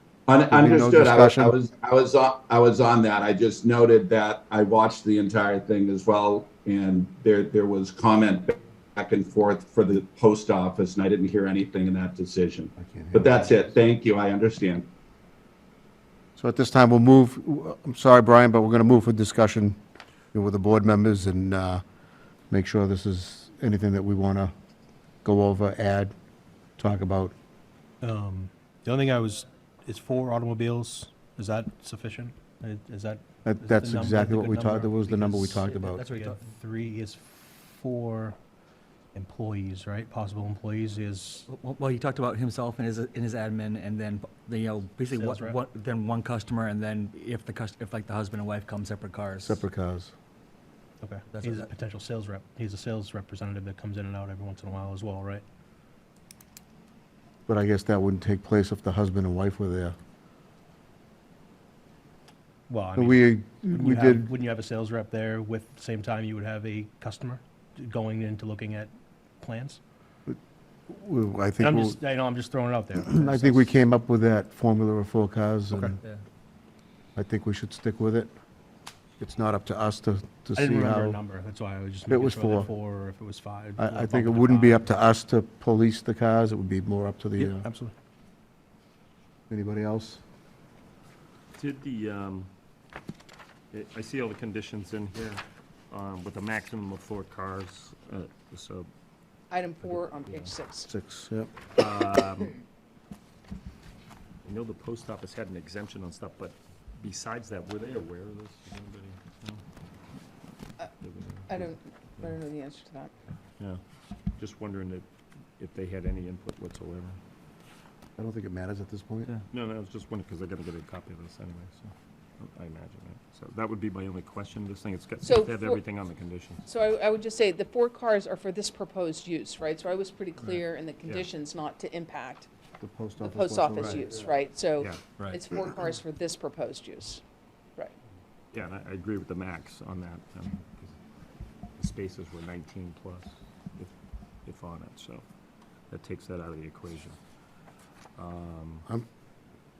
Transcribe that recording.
Un- no Understood. I was, I discussion? was, I was, on- I was on that. I just noted that I watched the entire thing as well. And there, there was comment back and forth for the post office and I didn't hear anything in that decision. I can't hear But that's it. Thank you. I understand. So at this time, we'll move, I'm sorry, Brian, but we're going to move for discussion you know, with the board members and uh, make sure this is anything that we want to go over, add, talk about. Um, the only thing I was, is four automobiles, is that sufficient? Is is that? That- is the That's number exactly the what good we talked, number? that was the number we Because talked about. That's what we got, three is four employees, right? Possible employees is, Well, well, he talked about himself and his, and his admin, and then, you know, basically, Sales what, rep. what, then one customer, and then if the cus, if like the husband and wife come separate cars. Separate cars. okay, That's he's what a that- potential sales rep. He's a sales representative that comes in and out every once in a while as well, right? But I guess that wouldn't take place if the husband and wife were there. Well, I mean, We, wouldn't we you have, did, wouldn't you have a sales rep there with, same time you would have a customer going into looking at plans? we- I And think, I'm we'll- just, I know, I'm just throwing it out there. I think we came up with that formula of four cars, and Yeah. I think we should stick with it. It's not up to us to, to I didn't see remember a how. number, that's why I was just It making was sure that four. four, or if it was five. I, I like think it bump wouldn't be five. up to us to police the cars, it would be more up to Yeah, the, uh, absolutely. anybody else? Did the, um, I- I see all the conditions in here, um, with a maximum of four cars, uh, so, Item four on page six. Six, yep. um, I know the post office had an exemption on stuff, but besides that, were they aware of this? Does anybody know? Uh, They were- I don't, I don't know the answer to that. Yeah, just wondering if, if they had any input whatsoever. I don't think it matters at this point. No, no, I was just wondering, because I gotta get a copy of this anyway, so, I imagine, right? So that would be my only question, this thing, it's got, So they have for- everything on the conditions. So I, I would just say the four cars are for this proposed use, right? So I was pretty clear in the conditions not to impact The post the office. post wasn't office right. use, right? So Yeah, Right. it's four cars for this proposed use. Right. yeah, and I, I agree with the max on that, um, 'cause the spaces were nineteen plus, if, if on it, so that takes that out of the equation. Um,